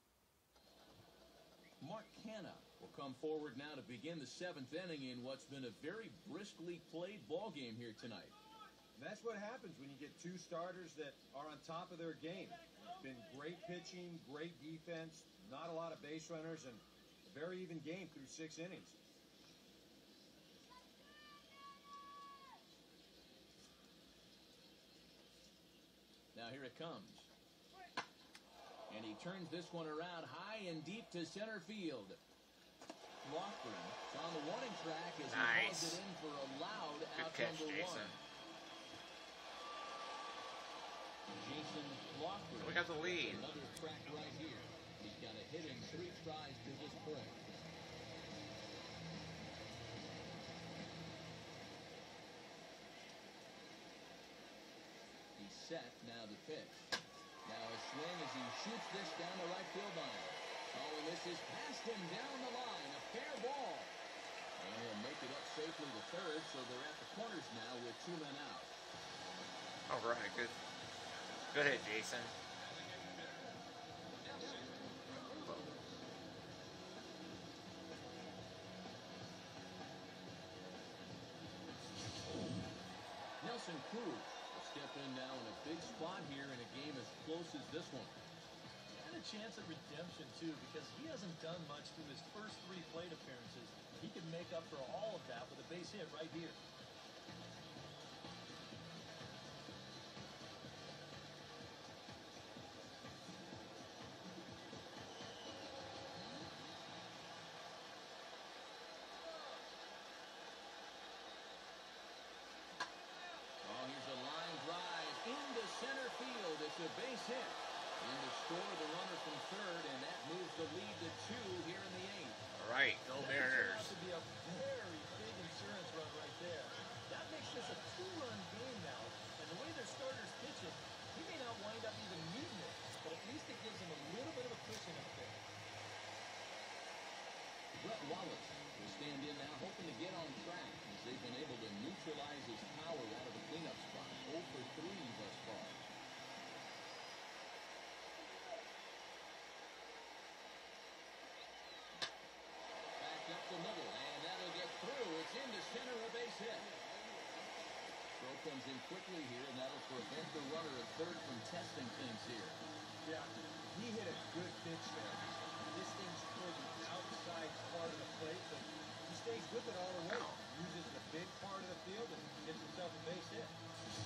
Mark Canha will come forward now to begin the seventh inning in what's been a very briskly played ball game here tonight. That's what happens when you get two starters that are on top of their game. It's been great pitching, great defense, not a lot of base runners, and a very even game through six innings. Now here it comes. And he turns this one around high and deep to center field. Lochran is on the warning track as he Nice. hauls it in for a loud Good out catch, number Jason. one. Jason Lochran. We got the lead. Another crack right here. He's got a hit in three tries to this point. He's set now to pitch. Now a swing as he shoots this down the right field line. Oh, and this is past him down the line. A fair ball. And he'll make it up safely to third, so they're at the corners now with two men out. All right, good. Good ahead, Jason. Nelson Cruz will step in now in a big spot here in a game as close as this one. And a chance at redemption, too, because he hasn't done much through his first three plate appearances. He can make up for all of that with a base hit right here. A base hit. In to score the runner from third, and that moves the lead to two here in the eighth. All right, go That Mariners. out to be a very big insurance run right there. That makes this a two-run game now, and the way their starters pitch it, he may not wind up even needing it, but at least it gives him a little bit of a cushion up there. Brett Wallace will stand in now, hoping to get on track as they've been able to neutralize his power out of the cleanup spot. 0 for 3 thus far. Back up the middle, and that'll get through. It's into center, a base hit. Throw comes in quickly here, and that'll prevent the runner at third from testing things here. Yeah, he hit a good pitch there. This thing's toward the outside part of the plate, but he stays with it all the way. Uses the big part of the field and gets himself a base hit.